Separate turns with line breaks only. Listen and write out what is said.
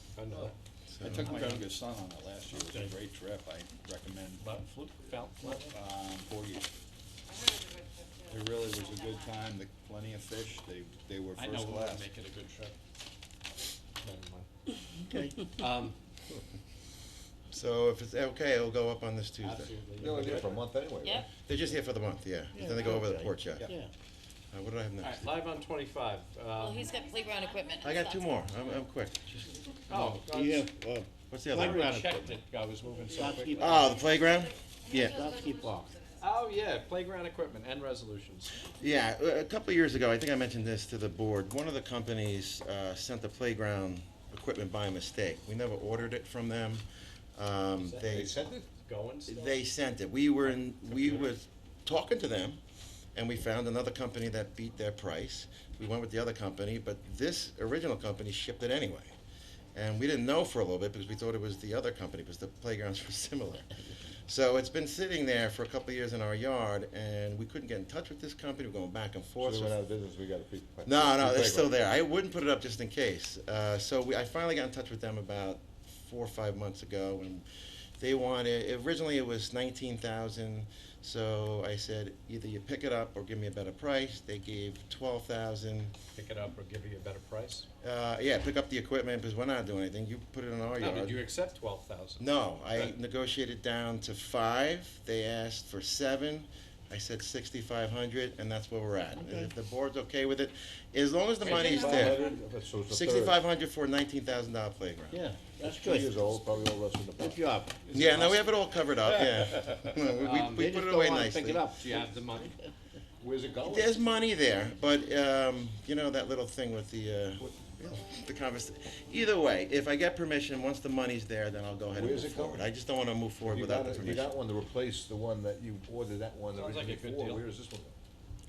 I know.
so-
I took my youngest son on it last year, it was a great trip, I recommend,
But flip, felt, flip.
um, Portage. It really was a good time, the, plenty of fish, they, they were
I know
first
we would
class.
make it a good trip. Never
Okay,
mind. Um,
so if it's okay, it'll go up on this Tuesday.
absolutely.
You're only there for a month anyway, right?
Yep.
They're just here for the month, yeah. Then they go over the
okay.
porch, yeah.
Yeah.
Yeah,
Uh, what do I have next?
Alright, live on twenty-five,
Well,
um,
he's got playground equipment.
I got two more, I'm, I'm quick.
oh,
do you
I
have, uh,
What's the
I
other? one?
Playground
already checked it, I was moving so quick.
Shopkeep-
Oh, the playground? Yeah.
Shopkeep Box?
Oh, yeah, playground equipment and resolutions.
Yeah, a- a couple of years ago, I think I mentioned this to the board, one of the companies uh, sent the playground equipment by mistake. We never ordered it from them. Um,
They sent it?
Going still?
They sent it. We were in, we was talking to them, and we found another company that beat their price. We went with the other company, but this original company shipped it anyway. And we didn't know for a little bit because we thought it was the other company because the playgrounds were similar. So it's been sitting there for a couple of years in our yard, and we couldn't get in touch with this company. We're going back and
So
forth.
they went out of business, we got a free.
No, no,
free
it's still
playground.
there. I wouldn't put it up just in case. Uh, so we, I finally got in touch with them about four or five months ago, and they wanted originally it was nineteen thousand. So I said either you pick it up or give me a better price. They gave twelve thousand.
Pick it up or give you a better price?
Uh, yeah, pick up the equipment because we're not doing anything. You put it in our
No,
yard.
did you accept twelve thousand?
No, I
Right.
negotiated down to five, they asked for seven, I said sixty-five hundred, and that's where we're at. And if the board's okay with it, as long as the money's there,
500, so it's a third.
sixty-five hundred for a nineteen thousand dollar playground.
Yeah, that's
Two years
good.
old, probably all rusted
Good
apart.
job.
Yeah, no, we have it all covered up, yeah. We-
Um,
We, we
They
put
just
it
don't
away
wanna Pick
nicely.
it up.
Do you have the money?
Where's it going?
There's money there, but, um, you know, that little thing with the, uh, the convers, either way, if I get permission, once the money's there, then I'll go ahead and
Where's
move
it going?
forward. I just don't wanna move
If
forward
You
without
got,
the
a- if you
permission.
got one to replace the one that you ordered, that one
Sounds like
originally
a good
for,
deal.
where is this one going?